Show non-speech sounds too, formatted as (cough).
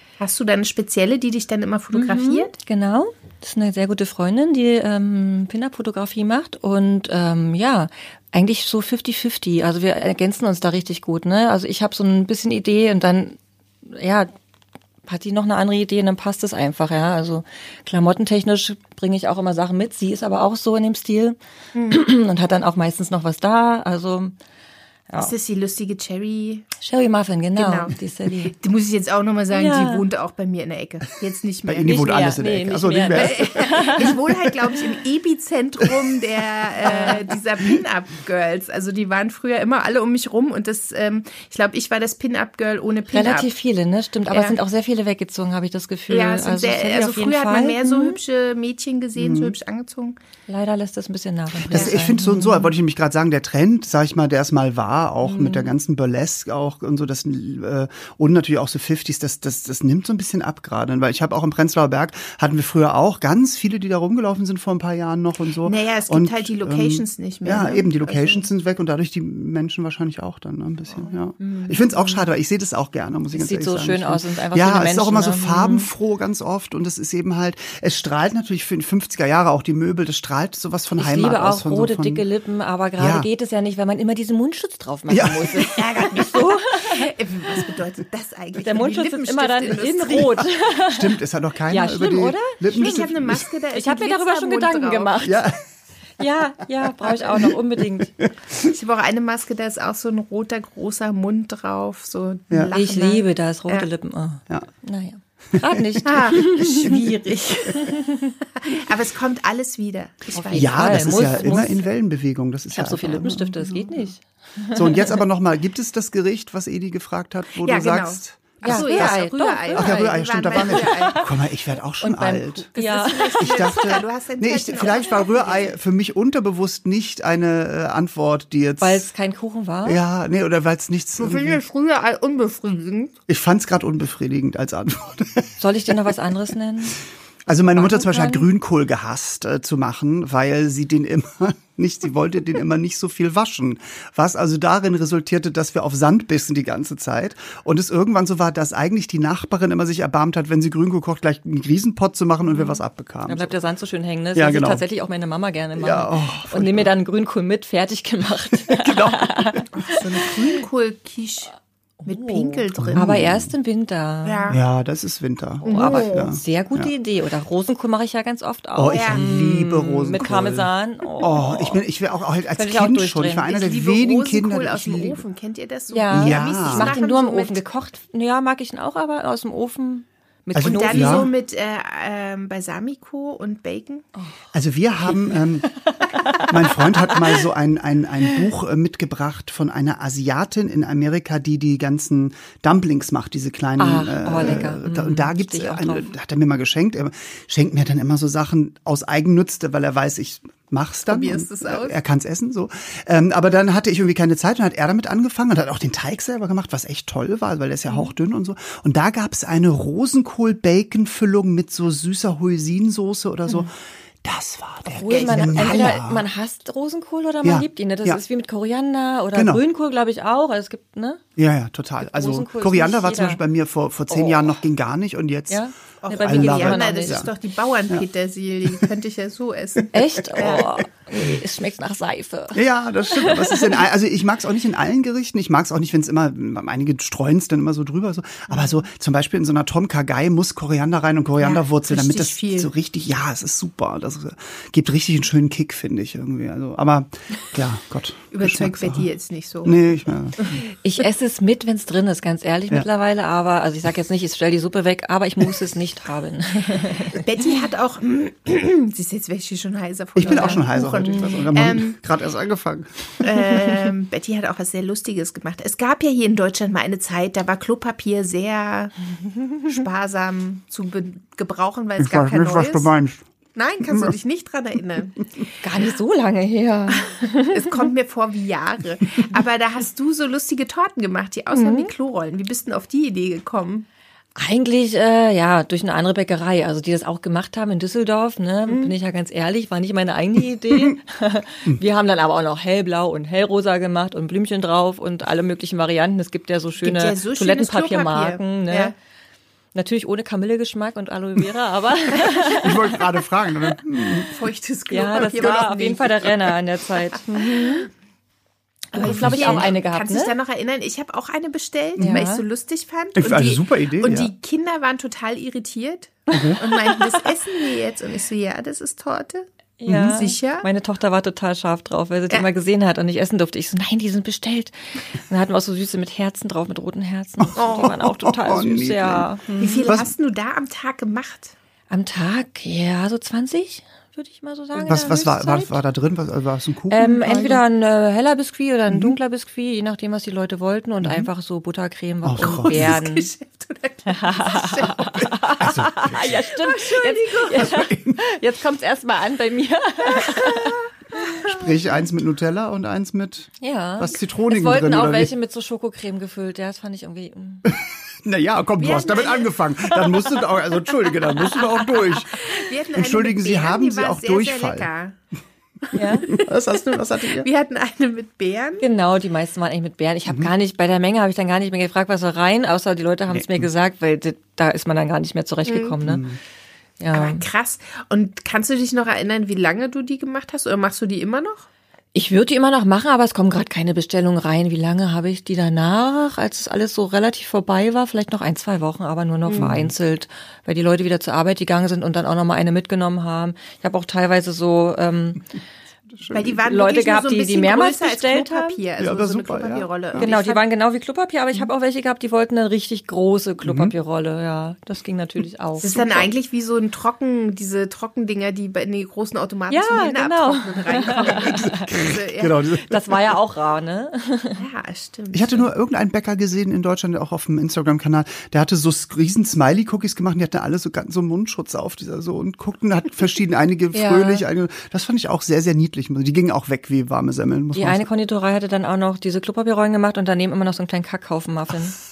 Hast du dann spezielle, die dich dann immer fotografiert? Genau. Das ist eine sehr gute Freundin, die ähm, Pin-Up-Fotografie macht. Und ähm, ja, eigentlich so 50-50. Also wir ergänzen uns da richtig gut. Ne? Also ich habe so ein bisschen Idee und dann, ja, hat die noch eine andere Idee und dann passt es einfach. Ja, Also klamottentechnisch bringe ich auch immer Sachen mit. Sie ist aber auch so in dem Stil Mhm. (clears throat) und hat dann auch meistens noch was da. Also Ah. Ist das die lustige Cherry? Sherry Muffin, genau. Genau. Die ist ja (laughs) die. Die muss ich jetzt auch nochmal sagen, Ja. die wohnte auch bei mir in der Ecke. Jetzt nicht Bei mehr. Ihnen Nicht wohnt mehr, alles in der nee, Ecke. nicht Achso, nicht mehr. mehr. (laughs) ich wohne halt, glaube ich, im Epizentrum der, äh, dieser Pin-Up-Girls. Also die waren früher immer alle um mich rum und das, ähm, ich glaube, ich war das Pin-Up-Girl ohne Pin-Up. Relativ viele, ne? Stimmt. Aber Ja. es sind auch sehr viele weggezogen, habe ich das Gefühl. Ja, es sind das hätte ich sehr, also auf jeden früher hat man Fall. Mhm. mehr so hübsche Mädchen gesehen, so hübsch angezogen. Leider lässt das ein bisschen nach. im Das, Blick ich finde so und so, wollte ich nämlich gerade sagen, der Trend, sag ich mal, der es mal war, auch mit der ganzen Burlesque auch und so das äh, und natürlich auch so 50s, das, das, das nimmt so ein bisschen ab gerade. Weil ich habe auch im Prenzlauer Berg hatten wir früher auch ganz viele, die da rumgelaufen sind vor ein paar Jahren noch und so. Naja, es gibt und, ähm, halt die Locations nicht mehr. Ja, ne? eben, die Locations Also- sind weg und dadurch die Menschen wahrscheinlich auch dann ne, ein bisschen, ja. Ich finde es auch schade, weil ich sehe das auch gerne, muss ich ganz sieht ehrlich so sagen. schön Ich aus, find- es sind einfach Ja, schöne es ist auch Menschen, immer so ne? Mhm. farbenfroh ganz oft und es ist eben halt, es strahlt natürlich für die 50er Jahre auch die Möbel, das strahlt sowas von Ich Heimat liebe aus. auch von, so rote, von, dicke Lippen, aber gerade Ja. geht es ja nicht, weil man immer diesen Mundschutz drauf (laughs) machen Ja. muss. Also Das ärgert mich (laughs) so. Äh, Was bedeutet das eigentlich? für Der die Mundschutz ist immer dann in Lippenstiftindustrie? (laughs) Rot. Stimmt, es hat noch keiner Ja, über schlimm, die oder? Lippenstift- Ich habe eine Maske, da ist Ich habe ein mir darüber schon Glitzermond Gedanken drauf. gemacht. Ja, Ja, ja, brauche ich auch noch unbedingt. Ich habe auch eine Maske, da ist auch so ein roter, großer Mund drauf. So ein Ja. Ich lachender- liebe das, rote Ja. Lippen. Oh. ja. Naja, gerade nicht. (laughs) Ah, schwierig. Aber es kommt alles wieder. Ich weiß. (laughs) ja Egal, das ist muss- ja immer muss. in Wellenbewegung. Das ist Ich habe ja so viele einfach, ne? Lippenstifte, das geht nicht. So, und jetzt aber nochmal, gibt es das Gericht, was Edi gefragt hat, wo Ja, du genau. sagst, Ach so, Ja, ja, Rührei. Rührei, doch, ach ja, Rührei, Rührei, Wir stimmt, da waren waren bei (laughs) Rührei. wir. (laughs) Guck mal, ich werde auch schon alt. ja. Ich dachte, du hast den nee, ich, falschen vielleicht war Rührei für mich unterbewusst nicht eine äh, Antwort, die jetzt. Weil es kein Kuchen war. ja, nee, oder weil es nichts. irgendwie- findest Rührei unbefriedigend? Ich fand es gerade unbefriedigend als Antwort. (laughs) Soll ich dir noch was anderes nennen? Also meine Mutter zum Beispiel hat Grünkohl gehasst äh, zu machen, weil sie den immer (laughs) nicht, sie wollte den immer nicht so viel waschen. Was also darin resultierte, dass wir auf Sand bissen die ganze Zeit. Und es irgendwann so war, dass eigentlich die Nachbarin immer sich erbarmt hat, wenn sie Grünkohl kocht, gleich einen Riesenpott zu machen und wir was Dann abbekamen. Mhm. bleibt der Sand so schön hängen. Ne? Das Ja, ja, genau. genau. tatsächlich auch meine Mama gerne machen. Ja, oh, und nehme mir dann Grünkohl mit, fertig gemacht. Genau. So eine Grünkohlquiche mit Pinkel drin. Oh. Aber erst im Winter. ja. Mm. Ja, das ist Winter. Oh, aber ja. sehr gute Idee. Oder Rosenkohl mache ich ja ganz oft auch. Oh, ich liebe Rosenkohl. Mit Parmesan. Oh. Oh, ich bin, ich wäre auch, auch als Könnte ich auch Kind schon. Ich durchdrehen. war einer Ich der liebe wenigen Rosenkohl Kinder, die aus ich dem liebe. Ofen. Kennt ihr das so? Ja. Ja. Mäßig Ich Ich mache den machen, nur im so Ofen mit- gekocht. Ja, mag ich ihn auch, aber aus dem Ofen. Mit Also- Und dann Ja. so mit äh, ähm, Balsamico und Bacon. Oh, Also wir haben, ähm, mein Freund hat mal so ein, ein, ein Buch äh, mitgebracht von einer Asiatin in Amerika, die die ganzen Dumplings macht, diese kleinen. äh, Ach, oh, lecker. Da, und da Mm, gibt's stehe ich auch eine, drauf. hat er mir mal geschenkt. Er schenkt mir dann immer so Sachen aus Eigennutz, weil er weiß, ich mach's dann. Probierst und, es aus. äh, Er kann's essen, so. Ähm, aber dann hatte ich irgendwie keine Zeit und hat er damit angefangen und hat auch den Teig selber gemacht, was echt toll war, weil der ist Mhm. ja hauchdünn und so. Und da gab's eine Rosenkohl-Bacon-Füllung mit so süßer Hoisinsoße oder so. Das war der Mhm. Obwohl man, entweder Knaller. man hasst Rosenkohl oder man Ja. liebt ihn. Ne? Das Ja. ist wie mit Koriander oder Genau. Grünkohl, glaube ich, auch. Also es gibt, ne? Ja, ja, total. Also Rosenkohl ist Koriander nicht war zum jeder. Beispiel bei mir vor, vor zehn Oh. Jahren noch ging gar nicht und jetzt. Ja? Ne, I bei mir love geht's it. immer noch Veganer, das nicht. ist doch die Bauernpetersilie. (laughs) Die könnte ich ja so essen. Echt? Oh, nee, es schmeckt nach Seife. Ja, das stimmt. Aber es ist in, all- also ich mag es auch nicht in allen Gerichten. Ich mag es auch nicht, wenn es immer, einige streuen es dann immer so drüber. So. Aber so zum Beispiel in so einer Tom Kagai muss Koriander rein und Korianderwurzel, Ja, damit das richtig viel. so richtig, ja, es ist super. Das gibt richtig einen schönen Kick, finde ich irgendwie. Also, aber ja, Gott. Überzeugt wäre Geschmackssache. die jetzt nicht so. Nee, ich äh, meine. Ich esse es mit, wenn es drin ist, ganz ehrlich mittlerweile. Aber, also ich sage jetzt nicht, ich stell die Suppe weg, aber ich muss es nicht haben. Betty hat auch, (clears throat) sie ist jetzt wirklich schon heiser von Ich bin lauter auch schon heiser Kuchen. heute. Ich weiß auch, wir haben gerade erst angefangen. ähm, Betty hat auch was sehr Lustiges gemacht. Es gab ja hier in Deutschland mal eine Zeit, da war Klopapier sehr sparsam zu be- gebrauchen, weil es Ich gar weiß kein nicht, was neues. du meinst. Nein, kannst du dich nicht dran erinnern. Gar nicht so lange her. Es kommt mir vor wie Jahre. Aber da hast du so lustige Torten gemacht, die Mhm. aussehen wie Klorollen. Wie bist du denn auf die Idee gekommen? Eigentlich, äh, ja, durch eine andere Bäckerei, also die das auch gemacht haben in Düsseldorf, ne, Mhm. bin ich ja ganz ehrlich, war nicht meine eigene (laughs) Idee. (laughs) Wir haben dann aber auch noch hellblau und hellrosa gemacht und Blümchen drauf und alle möglichen Varianten. Es gibt ja so schöne Gibt ja so schönes Toilettenpapiermarken, ne. Klopapier. Ja. Natürlich ohne Kamillegeschmack und Aloe (laughs) Vera, aber Ich wollte gerade fragen. ne? oder? Feuchtes (laughs) ja, das Klopapier war noch auf jeden nicht. Fall der Renner in (laughs) der Zeit. Aber ich glaube, ich auch eine gehabt, Kannst du ne? dich da noch erinnern? Ich habe auch eine bestellt, weil ich so lustig fand. Ich- also super Idee, Und ja. Mhm. die Kinder waren total irritiert und meinten, das essen wir jetzt. Und ich so, ja, das ist Torte. Mhm, Sicher? Meine Tochter war total scharf drauf, weil sie die Äh. mal gesehen hat und ich essen durfte. Ich so, nein, die (laughs) sind bestellt. Und dann hatten wir auch so süße mit Herzen drauf, mit roten Herzen. die waren auch total Oh, süß, niedlich. ja. Wie viel Was- hast du da am Tag gemacht? Am Tag, ja, so 20, würde ich mal so sagen. in Was, der was war, war, Mhm. Höchstzeit. war da drin? Was, also war es ein Kuchen? Ähm, entweder ein äh, heller Biskuit oder ein Mhm. dunkler Biskuit, je nachdem, was die Leute wollten. Und einfach so Buttercreme Oh und Gott. (laughs) Beeren. Geschäft (laughs) oder (laughs) Geschäft? Ah, ja, (laughs) stimmt. Jetzt, jetzt, jetzt kommt es erstmal an bei mir. Sprich, eins mit Nutella und eins mit Ja. was Zitronigen es wollten drin. auch oder welche mit so Schokocreme gefüllt. Ja, das fand ich irgendwie. mm. Wie? Naja, komm, du Wir hast damit hatten eine- angefangen. Dann musst du da auch, also entschuldige, dann musst du da auch durch. Wir hatten eine Entschuldigen mit Sie, Beeren, haben die Sie war auch sehr, Durchfall? Sehr lecker. Ja. Was hast du, was hatte ihr? Wir hatten eine mit Beeren. Genau, die meisten waren eigentlich mit Beeren. Ich Mhm. habe gar nicht, bei der Menge habe ich dann gar nicht mehr gefragt, was soll rein, außer die Leute haben es mir gesagt, weil d- da ist man dann gar nicht mehr zurechtgekommen. Ne? Mhm. Ja. Aber krass. Und kannst du dich noch erinnern, wie lange du die gemacht hast? Oder machst du die immer noch? Ich würde die immer noch machen, aber es kommen gerade keine Bestellungen rein. Wie lange habe ich die danach, als es alles so relativ vorbei war? Vielleicht noch ein, zwei Wochen, aber nur Mhm. noch vereinzelt, weil die Leute wieder zur Arbeit gegangen sind und dann auch noch mal eine mitgenommen haben. Ich habe auch teilweise so ähm, Weil die waren Leute wirklich nur gehabt, so ein die- die bisschen mehrmals größer bestellt als haben. Klopapier. Also Ja, aber so super, ja. eine Klopapierrolle. Genau, die waren genau wie Klopapier, Mhm. aber ich habe auch welche gehabt, die wollten eine richtig große Klopapierrolle. Ja, das ging natürlich auch. Das ist dann eigentlich wie so ein Trocken, diese Trockendinger, die bei- in die großen Automaten Ja, zum Hände genau. abtrocknen reinkommen. (laughs) Diese- ja, Genau. diese- Das war ja auch rar, ne? ja, stimmt. Ich hatte nur irgendeinen Bäcker gesehen in Deutschland, auch auf dem Instagram-Kanal, der hatte so riesen Smiley-Cookies gemacht, und die hatten alle so ganz so einen Mundschutz auf, dieser so und guckten, hat verschieden, einige Ja. fröhlich, einige, das fand ich auch sehr, sehr niedlich. Die gingen auch weg wie warme Semmeln, muss Die man eine sagen. Konditorei hatte dann auch noch diese Klopapierrollen gemacht und daneben immer noch so einen kleinen Kackhaufen Muffin.